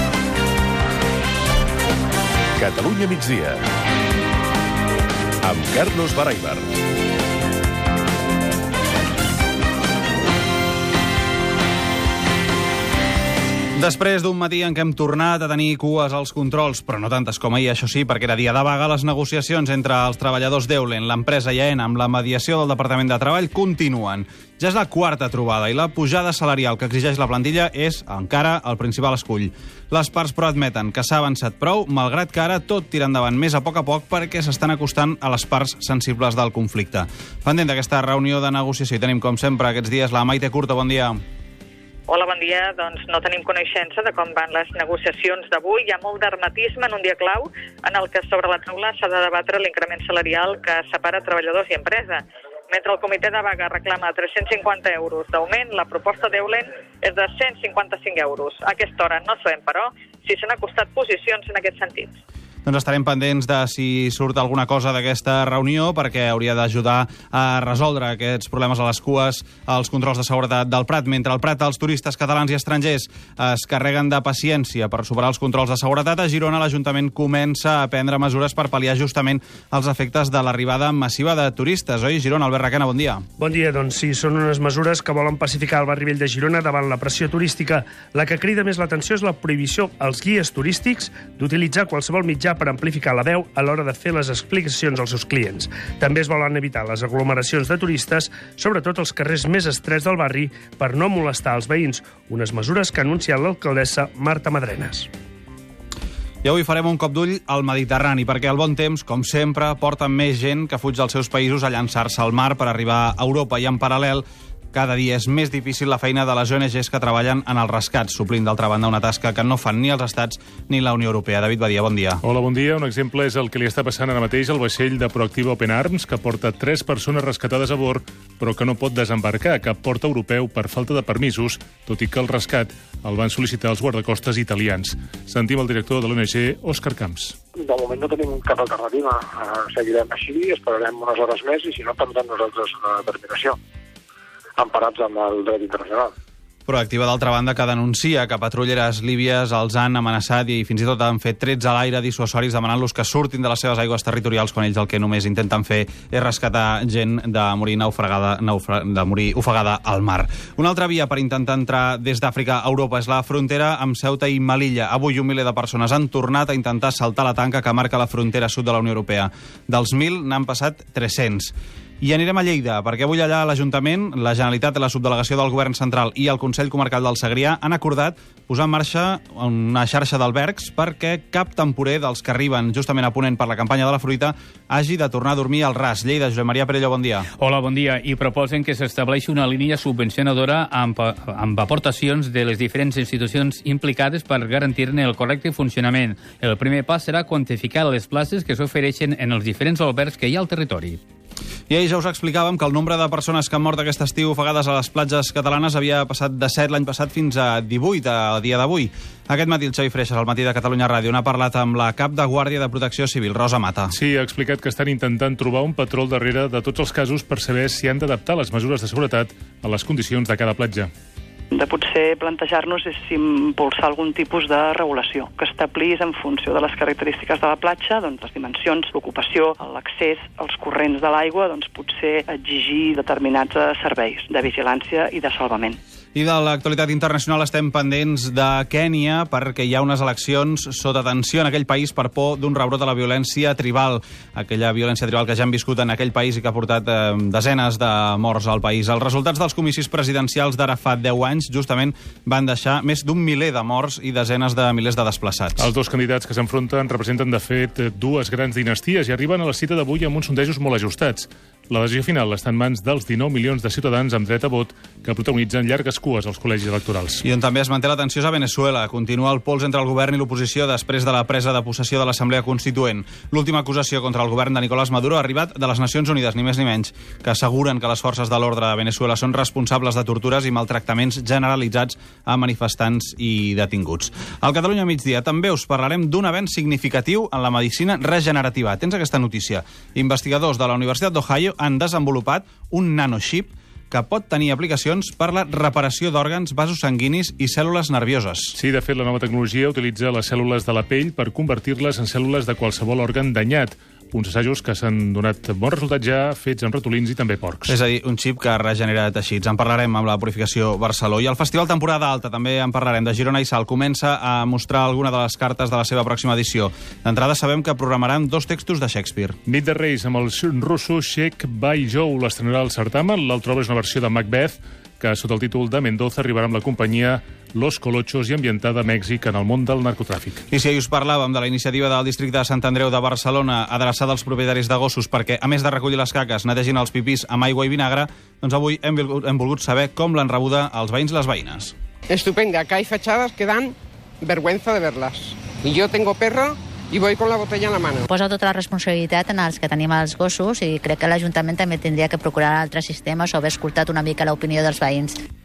Catalunya migdia. Amb Carlos Baraibar. Després d'un matí en què hem tornat a tenir cues als controls, però no tantes com ahir, això sí, perquè era dia de vaga, les negociacions entre els treballadors d'Eulen, l'empresa i AENA, amb la mediació del Departament de Treball, continuen. Ja és la quarta trobada i la pujada salarial que exigeix la plantilla és, encara, el principal escull. Les parts, però, admeten que s'ha avançat prou, malgrat que ara tot tira endavant més a poc a poc perquè s'estan acostant a les parts sensibles del conflicte. Pendent d'aquesta reunió de negociació i tenim, com sempre, aquests dies la Maite Curta. Bon dia. Hola, bon dia. Doncs no tenim coneixença de com van les negociacions d'avui. Hi ha molt d'armatisme en un dia clau en el que sobre la taula s'ha de debatre l'increment salarial que separa treballadors i empresa. Mentre el comitè de vaga reclama 350 euros d'augment, la proposta d'Eulen és de 155 euros. A aquesta hora no sabem, però, si s'han acostat posicions en aquest sentit. Doncs estarem pendents de si surt alguna cosa d'aquesta reunió perquè hauria d'ajudar a resoldre aquests problemes a les cues als controls de seguretat del Prat. Mentre al Prat els turistes catalans i estrangers es carreguen de paciència per superar els controls de seguretat, a Girona l'Ajuntament comença a prendre mesures per pal·liar justament els efectes de l'arribada massiva de turistes. Oi, Girona? Albert Raquena, bon dia. Bon dia, doncs sí, són unes mesures que volen pacificar el barri vell de Girona davant la pressió turística. La que crida més l'atenció és la prohibició als guies turístics d'utilitzar qualsevol mitjà per amplificar la veu a l'hora de fer les explicacions als seus clients. També es volen evitar les aglomeracions de turistes, sobretot als carrers més estrets del barri, per no molestar els veïns, unes mesures que ha anunciat l'alcaldessa Marta Madrenes. I avui farem un cop d'ull al Mediterrani, perquè el bon temps, com sempre, porta més gent que fuig dels seus països a llançar-se al mar per arribar a Europa i, en paral·lel, cada dia és més difícil la feina de les ONGs que treballen en el rescat, suplint d'altra banda una tasca que no fan ni els estats ni la Unió Europea. David Badia, bon dia. Hola, bon dia. Un exemple és el que li està passant ara mateix al vaixell de Proactiva Open Arms, que porta tres persones rescatades a bord, però que no pot desembarcar a cap port europeu per falta de permisos, tot i que el rescat el van sol·licitar els guardacostes italians. Sentim el director de l'ONG, Òscar Camps. De moment no tenim cap alternativa. Uh, seguirem així, esperarem unes hores més i si no prendrem nosaltres una determinació emparats amb el dret internacional. Proactiva, d'altra banda, que denuncia que patrulleres líbies els han amenaçat i fins i tot han fet trets a l'aire dissuasoris demanant-los que surtin de les seves aigües territorials quan ells el que només intenten fer és rescatar gent de morir naufragada, naufra, de morir ofegada al mar. Una altra via per intentar entrar des d'Àfrica a Europa és la frontera amb Ceuta i Melilla. Avui un miler de persones han tornat a intentar saltar la tanca que marca la frontera sud de la Unió Europea. Dels 1.000 n'han passat 300. I anirem a Lleida, perquè avui allà l'Ajuntament, la Generalitat, la subdelegació del Govern Central i el Consell Comarcal del Segrià han acordat posar en marxa una xarxa d'albergs perquè cap temporer dels que arriben justament a Ponent per la campanya de la fruita hagi de tornar a dormir al ras. Lleida, Josep Maria Perelló, bon dia. Hola, bon dia. I proposen que s'estableixi una línia subvencionadora amb, amb aportacions de les diferents institucions implicades per garantir-ne el correcte funcionament. El primer pas serà quantificar les places que s'ofereixen en els diferents albergs que hi ha al territori. I ahir ja us explicàvem que el nombre de persones que han mort aquest estiu ofegades a les platges catalanes havia passat de 7 l'any passat fins a 18 a dia d'avui. Aquest matí el Xavi Freixas, al matí de Catalunya Ràdio, n'ha parlat amb la cap de Guàrdia de Protecció Civil, Rosa Mata. Sí, ha explicat que estan intentant trobar un patró al darrere de tots els casos per saber si han d'adaptar les mesures de seguretat a les condicions de cada platja de potser plantejar-nos és impulsar algun tipus de regulació que establís en funció de les característiques de la platja, doncs les dimensions, l'ocupació, l'accés, els corrents de l'aigua, doncs potser exigir determinats serveis de vigilància i de salvament. I de l'actualitat internacional estem pendents de Kènia perquè hi ha unes eleccions sota tensió en aquell país per por d'un rebrot de la violència tribal, aquella violència tribal que ja han viscut en aquell país i que ha portat eh, desenes de morts al país. Els resultats dels comicis presidencials d'ara fa 10 anys justament van deixar més d'un miler de morts i desenes de milers de desplaçats. Els dos candidats que s'enfronten representen, de fet, dues grans dinasties i arriben a la cita d'avui amb uns sondejos molt ajustats. La decisió final està en mans dels 19 milions de ciutadans amb dret a vot que protagonitzen llargues cues als col·legis electorals. I on també es manté l'atenció és a Venezuela. Continua el pols entre el govern i l'oposició després de la presa de possessió de l'Assemblea Constituent. L'última acusació contra el govern de Nicolás Maduro ha arribat de les Nacions Unides, ni més ni menys, que asseguren que les forces de l'ordre de Venezuela són responsables de tortures i maltractaments generalitzats a manifestants i detinguts. Al Catalunya migdia també us parlarem d'un avenç significatiu en la medicina regenerativa. Tens aquesta notícia. Investigadors de la Universitat d'Ohio han desenvolupat un nanoxip que pot tenir aplicacions per la reparació d'òrgans, vasos sanguinis i cèl·lules nervioses. Sí, de fet, la nova tecnologia utilitza les cèl·lules de la pell per convertir-les en cèl·lules de qualsevol òrgan danyat uns assajos que s'han donat bons resultats ja fets amb ratolins i també porcs. És a dir, un xip que regenera teixits. En parlarem amb la Purificació Barceló. I el Festival Temporada Alta també en parlarem. De Girona i Sal comença a mostrar alguna de les cartes de la seva pròxima edició. D'entrada sabem que programaran dos textos de Shakespeare. Nit de Reis amb el russo Sheikh Bai Joe l'estrenarà al certamen. L'altre és una versió de Macbeth que sota el títol de Mendoza arribarà amb la companyia Los Colochos i ambientada a Mèxic en el món del narcotràfic. I si ahir us parlàvem de la iniciativa del districte de Sant Andreu de Barcelona adreçada als propietaris de gossos perquè, a més de recollir les caques, netegin els pipís amb aigua i vinagre, doncs avui hem, hem volgut saber com l'han rebuda els veïns i les veïnes. Estupenda, acá hay fachadas que dan vergüenza de verlas. Y yo tengo perro i voy con la botella en la mano. Posa tota la responsabilitat en els que tenim els gossos i crec que l'Ajuntament també tindria que procurar altres sistemes o haver escoltat una mica l'opinió dels veïns.